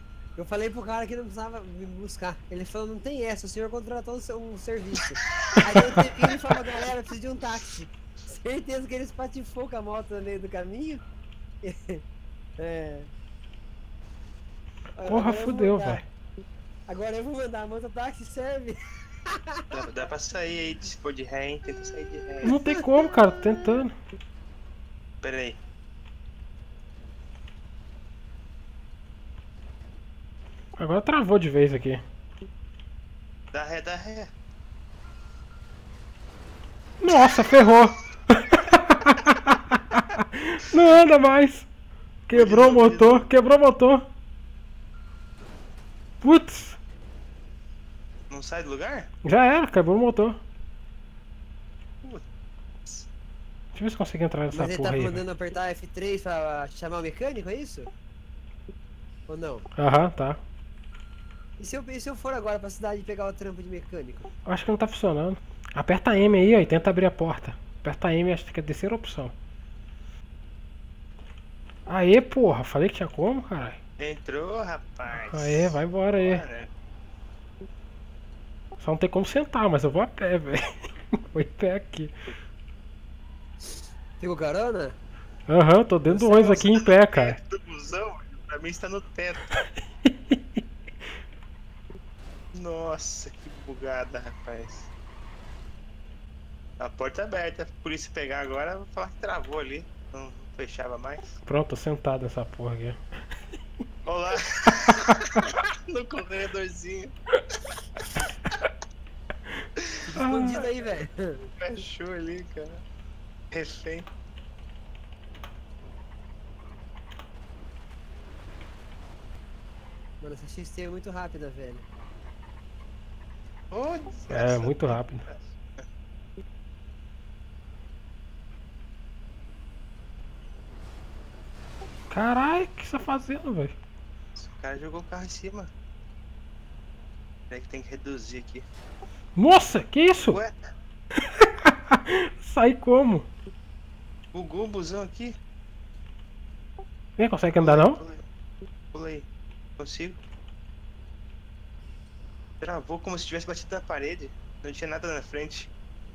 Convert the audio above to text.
Eu falei pro cara que não precisava me buscar. Ele falou, não tem essa, o senhor contratou um se- um serviço. Aí eu teve ele falou, galera, eu preciso de um táxi. Certeza que ele espatifou com a moto no meio do caminho. é. Porra, fudeu, velho. Agora eu vou mandar, a mototáxi serve. Dá, dá pra sair aí, se for de ré, hein? Tenta sair de ré. Não tem como, cara, tô tentando. Pera aí. Agora travou de vez aqui. Dá ré, dá ré. Nossa, ferrou! Não anda mais! Quebrou o motor, quebrou o motor! Putz! Sai do lugar? Já era, quebrou o motor. Putz. Deixa eu ver se consigo entrar nessa Mas ele porra tá aí. mandando apertar F3 pra chamar o mecânico, é isso? Ou não? Aham, tá. E se eu, e se eu for agora pra cidade pegar o trampo de mecânico? Acho que não tá funcionando. Aperta M aí, ó, e tenta abrir a porta. Aperta M, acho que é a terceira opção. Aê, porra, falei que tinha como, caralho. Entrou, rapaz. Aê, vai embora aí. Bora. Só não tem como sentar, mas eu vou a pé, velho. Vou em pé aqui. Pegou carona? Aham, tô dentro do ônibus aqui em pé, cara. Teto do busão, pra mim está no teto. Nossa, que bugada, rapaz. A porta aberta, a polícia pegar agora, eu vou falar que travou ali. Não fechava mais. Pronto, tô sentado nessa porra aqui. Olá! no corredorzinho. Escondido aí, velho. Fechou ali, cara. Refém. Mano, essa XT é muito rápida, velho. Oh, É, muito rápido. Caralho, o que você tá fazendo, velho? O cara jogou o carro em cima. Peraí que tem que reduzir aqui. Nossa, que isso? Ué, Sai como? bugou o busão aqui? Vem, consegue andar não? Pula aí. Pula aí. Consigo? Travou como se tivesse batido na parede. Não tinha nada na frente.